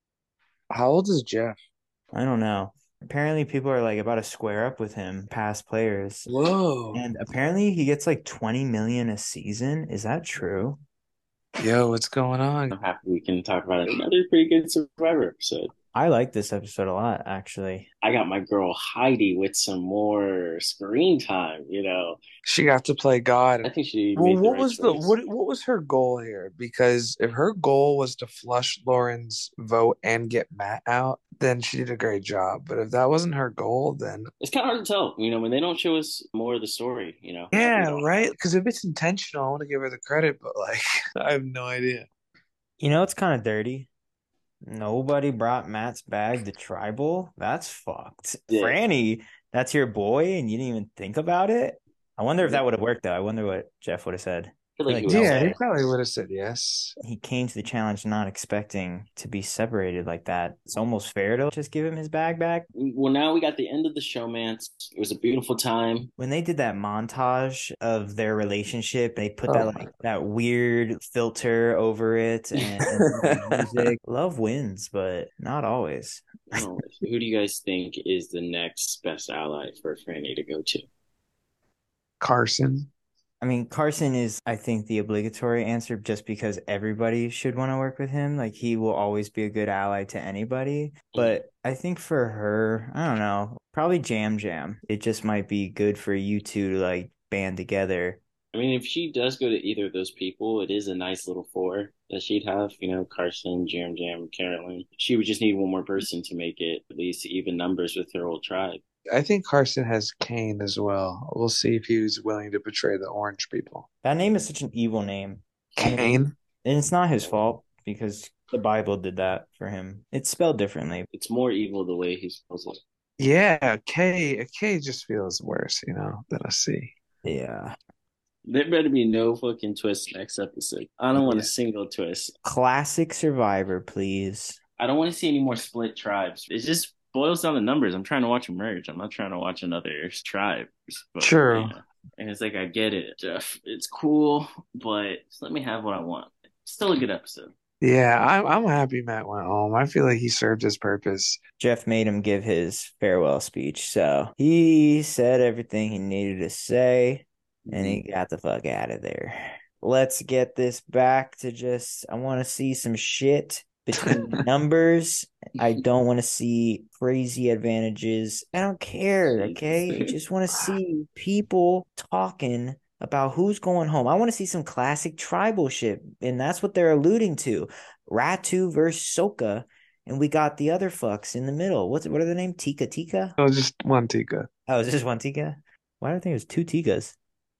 How old is Jeff? I don't know. Apparently people are like about to square up with him, past players. Whoa. And apparently he gets like 20 million a season. Is that true? Yo, what's going I'm on? happy we can talk about another pretty good Survivor episode. I like this episode a lot, actually. I got my girl Heidi with some more screen time. You know, She got to play I God. think she. Well, made what right was the choice. what what was her goal here? Because if her goal was to flush Lauren's vote and get Matt out, then she did a great job. But if that wasn't her goal, then It's kind of hard to tell. You know, when they don't show us more of the story. You know. yeah, You know. right. Because if it's intentional, I want to give her the credit, but like I have no idea. You know it's kind of dirty. Nobody brought Matt's bag to tribal. That's fucked. Yeah. Franny, that's your boy, and you didn't even think about it. I wonder if that would have worked though. I wonder what Jeff would have said. I feel like Like, he was Yeah, upset. he probably would have said yes. He came to the challenge not expecting to be separated like that. It's almost fair to just give him his bag back. Well, now we got the end of the showmance. It was a beautiful time. When they did that montage of their relationship, they put that Oh. like that weird filter over it and, and music. Love wins, but not always. I don't know, Who do you guys think is the next best ally for Franny to go to? Carson. I mean, Carson is, I think, the obligatory answer just because everybody should want to work with him. Like, he will always be a good ally to anybody. But I think for her, I don't know, probably Jam Jam. It just might be good for you two to like band together. I mean, if she does go to either of those people, it is a nice little four that she'd have. You know, Carson, Jam Jam, Carolyn. She would just need one more person to make it at least even numbers with her old tribe. I think Carson has Kane as well. We'll see if he's willing to betray the orange people. That name is such an evil name. Kane? And it's not his fault because the Bible did that for him. It's spelled differently. It's more evil the way he smells like. Yeah, K a K just feels worse, you know, than a C. Yeah. There better be no fucking twist next episode. I don't want Yeah. a single twist. Classic Survivor, please. I don't want to see any more split tribes. It just boils down to numbers. I'm trying to watch a merge. I'm not trying to watch another tribe. But, True. know. And it's like I get it, Jeff. It's cool, but just let me have what I want. Still a good episode. Yeah, I'm I'm happy Matt went home. I feel like he served his purpose. Jeff made him give his farewell speech. So he said everything he needed to say and he got the fuck out of there. Let's get this back to just, I want to see some shit between the numbers. I don't want to see crazy advantages. I don't care. Okay. I just want to see people talking about who's going home. I want to see some classic tribal shit. And that's what they're alluding to Ratu versus Soka. And we got the other fucks in the middle. What's what are the name? Tika Tika? It was just one Tika. Oh, is this one Tika? Why do I think it was two Tikas?